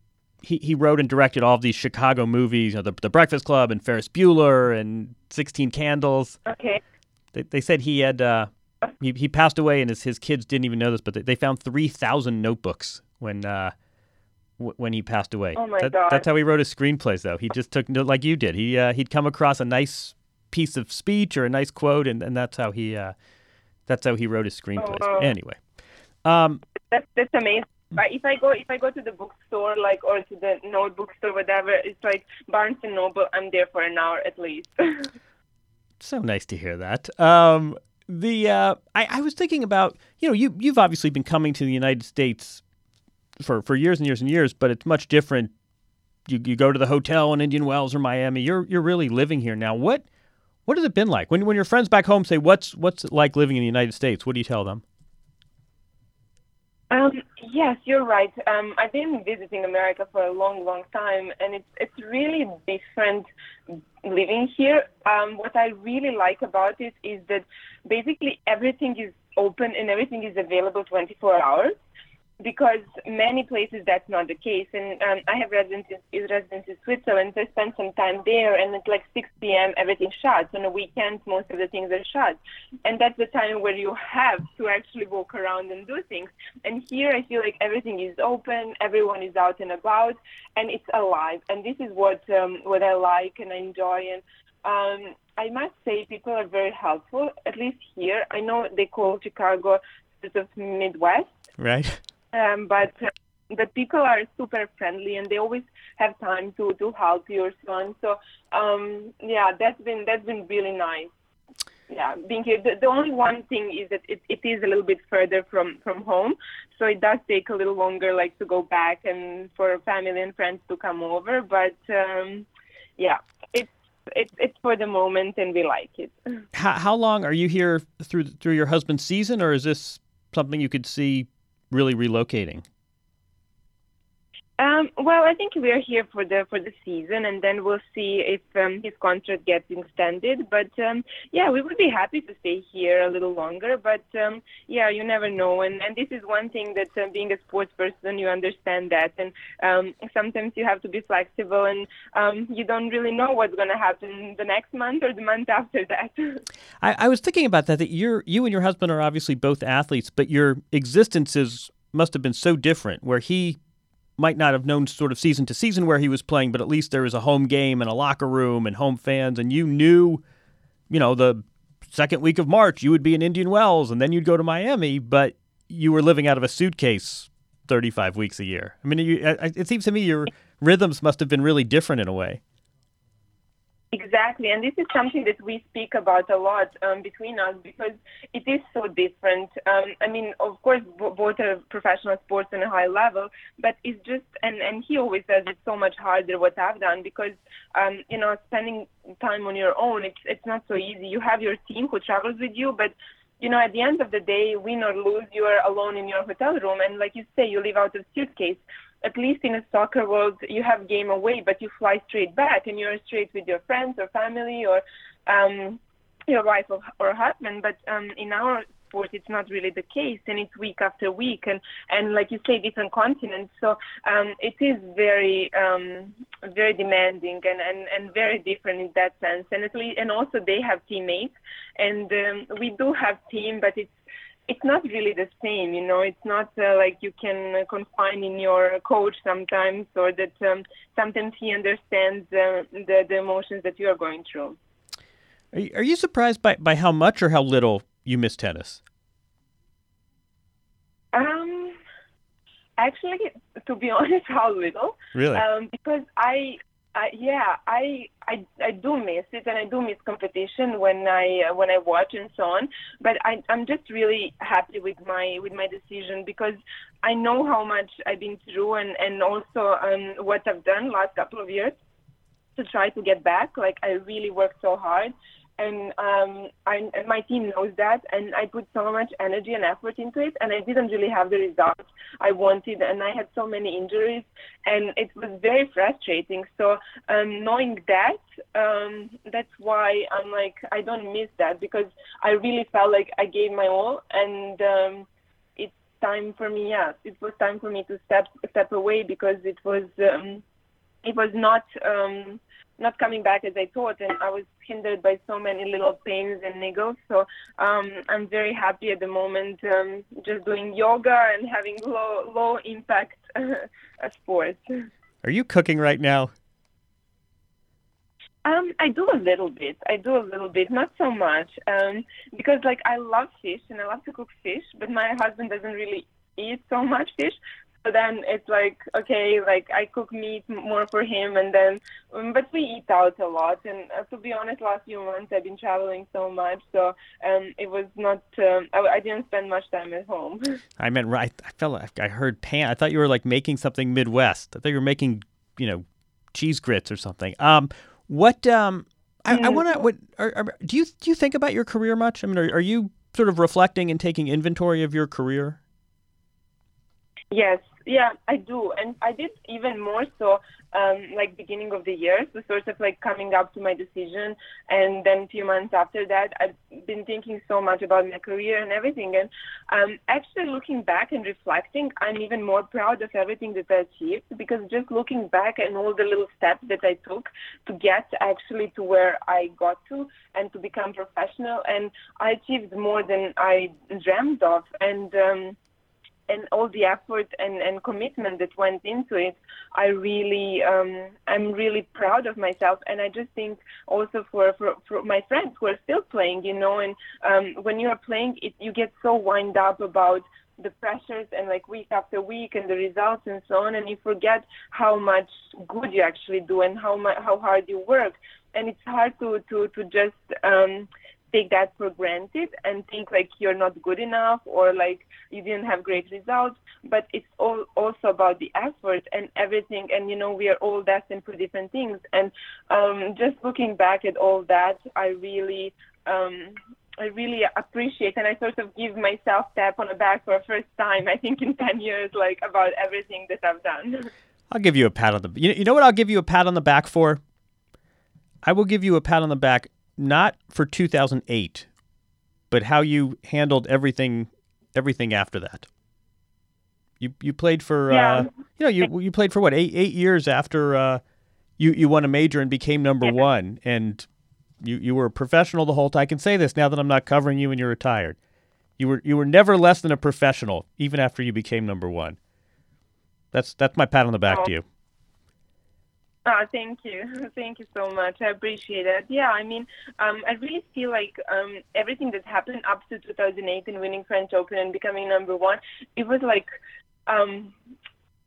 he he wrote and directed all of these Chicago movies, you know, the the Breakfast Club and Ferris Bueller and Sixteen Candles. Okay. They, they said he had uh, he he passed away, and his his kids didn't even know this, but they, they found three thousand notebooks when uh, w- when he passed away. Oh my That- God. That's how he wrote his screenplays, though. He just took like you did. He uh, he'd come across a nice piece of speech or a nice quote, and, and that's how he uh, that's how he wrote his screenplays. wow. Anyway, um, That's that's amazing. But if I go if I go to the bookstore like or to the notebook store whatever, it's like Barnes and Noble. I'm there for an hour at least. So nice to hear that. Um, the uh, I, I was thinking about you know you you've obviously been coming to the United States for, for years and years and years, but it's much different. You, you go to the hotel in Indian Wells or Miami. You're you're really living here now. What what has it been like when when your friends back home say what's what's it like living in the United States? What do you tell them? Um, yes, you're right. Um, I've been visiting America for a long, long time, and it's it's really different living here. Um, what I really like about it is that basically everything is open and everything is available 24 hours. Because many places that's not the case, and um, I have residence in, residence in Switzerland. So I spent some time there, and at like 6 p.m. everything shuts. On the weekends, most of the things are shut, and that's the time where you have to actually walk around and do things. And here, I feel like everything is open, everyone is out and about, and it's alive. And this is what um, what I like and I enjoy. And um, I must say, people are very helpful. At least here, I know they call Chicago sort of Midwest, Right. um, but uh, the people are super friendly and they always have time to to help you or so on. So um, yeah, that's been that's been really nice. Yeah, being here. The, the only one thing is that it, it is a little bit further from from home, so it does take a little longer, like to go back and for family and friends to come over. But um, yeah, it's it's it's for the moment, and we like it. How, how long are you here through through your husband's season, or is this something you could see really relocating? Um, well, I think we are here for the for the season, and then we'll see if um, his contract gets extended. But um, yeah, we would be happy to stay here a little longer. But um, yeah, you never know, and and this is one thing that uh, being a sports person, you understand that, and um, sometimes you have to be flexible, and um, you don't really know what's going to happen the next month or the month after that. I, I was thinking about that. That you're you and your husband are obviously both athletes, but your existences must have been so different. Where he might not have known sort of season to season where he was playing, but at least there was a home game and a locker room and home fans, and you knew, you know, the second week of March you would be in Indian Wells, and then you'd go to Miami, but you were living out of a suitcase. 35 weeks a year. I mean, you, it seems to me your rhythms must have been really different in a way. Exactly, and this is something that we speak about a lot um, between us because it is so different. Um, I mean, of course, b- both are professional sports on a high level, but it's just, and, and he always says it's so much harder what I've done because, um, you know, spending time on your own, it's, it's not so easy. You have your team who travels with you, but you know, at the end of the day, win or lose, you are alone in your hotel room, and like you say, you live out of suitcase at least in a soccer world, you have game away, but you fly straight back and you're straight with your friends or family or um, your wife or, or husband. But um, in our sport, it's not really the case, and it's week after week, and and like you say, different continents. So um, it is very um, very demanding and, and, and very different in that sense. And at least, and also they have teammates, and um, we do have team, but it's it's not really the same, you know. It's not uh, like you can confine in your coach sometimes, or that um, sometimes he understands uh, the the emotions that you are going through. Are you, are you surprised by, by how much or how little you miss tennis? Um, actually, to be honest, how little? Really? Um, because I, Yeah, I, I, I do miss it, and I do miss competition when I uh, when I watch and so on. But I, I'm just really happy with my with my decision because I know how much I've been through, and and also um, what I've done last couple of years to try to get back. Like I really worked so hard, and um, I, and my team knows that, and I put so much energy and effort into it, and I didn't really have the results I wanted, and I had so many injuries, and it was very frustrating. So um, knowing that, um, that's why I'm like I don't miss that because I really felt like I gave my all, and um, it's time for me. Yeah, it was time for me to step step away because it was um, it was not um, not coming back as I thought, and I was hindered by so many little pains and niggles. So um, I'm very happy at the moment, um, just doing yoga and having low low impact uh, sports. Are you cooking right now? Um, I do a little bit. I do a little bit, not so much, um, because like I love fish and I love to cook fish, but my husband doesn't really eat so much fish. So then it's like okay, like I cook meat more for him, and then um, but we eat out a lot. And uh, to be honest, last few months I've been traveling so much, so um, it was not. Um, I, I didn't spend much time at home. I meant right. I felt like I heard pan. I thought you were like making something Midwest. I thought you were making you know cheese grits or something. Um, what um, I, I want to. What are, are, do you do you think about your career much? I mean, are, are you sort of reflecting and taking inventory of your career? Yes, yeah, I do, and I did even more so, um, like beginning of the year, so sort of like coming up to my decision, and then a few months after that, I've been thinking so much about my career and everything, and um, actually looking back and reflecting, I'm even more proud of everything that I achieved. Because just looking back and all the little steps that I took to get actually to where I got to and to become professional, and I achieved more than I dreamed of, and. Um, and all the effort and, and commitment that went into it, I really, um, I'm really proud of myself. And I just think also for, for, for my friends who are still playing, you know, and um, when you are playing, it, you get so wind up about the pressures and like week after week and the results and so on, and you forget how much good you actually do and how much, how hard you work. And it's hard to, to, to just, um, take that for granted and think like you're not good enough or like you didn't have great results but it's all also about the effort and everything and you know we are all destined for different things and um just looking back at all that i really um I really appreciate and I sort of give myself tap on the back for the first time I think in 10 years like about everything that I've done. I'll give you a pat on the you, you know what I'll give you a pat on the back for? I will give you a pat on the back not for 2008, but how you handled everything everything after that. You you played for Yeah. uh, you know you you played for what eight eight years after uh, you you won a major and became number Yeah. one, and you you were a professional the whole time. I can say this now that I'm not covering you and you're retired. You were you were never less than a professional, even after you became number one. That's that's my pat on the back Oh. to you. Oh, thank you. Thank you so much. I appreciate it. Yeah, I mean, um, I really feel like um, everything that happened up to 2008 and winning French Open and becoming number one, it was like, um,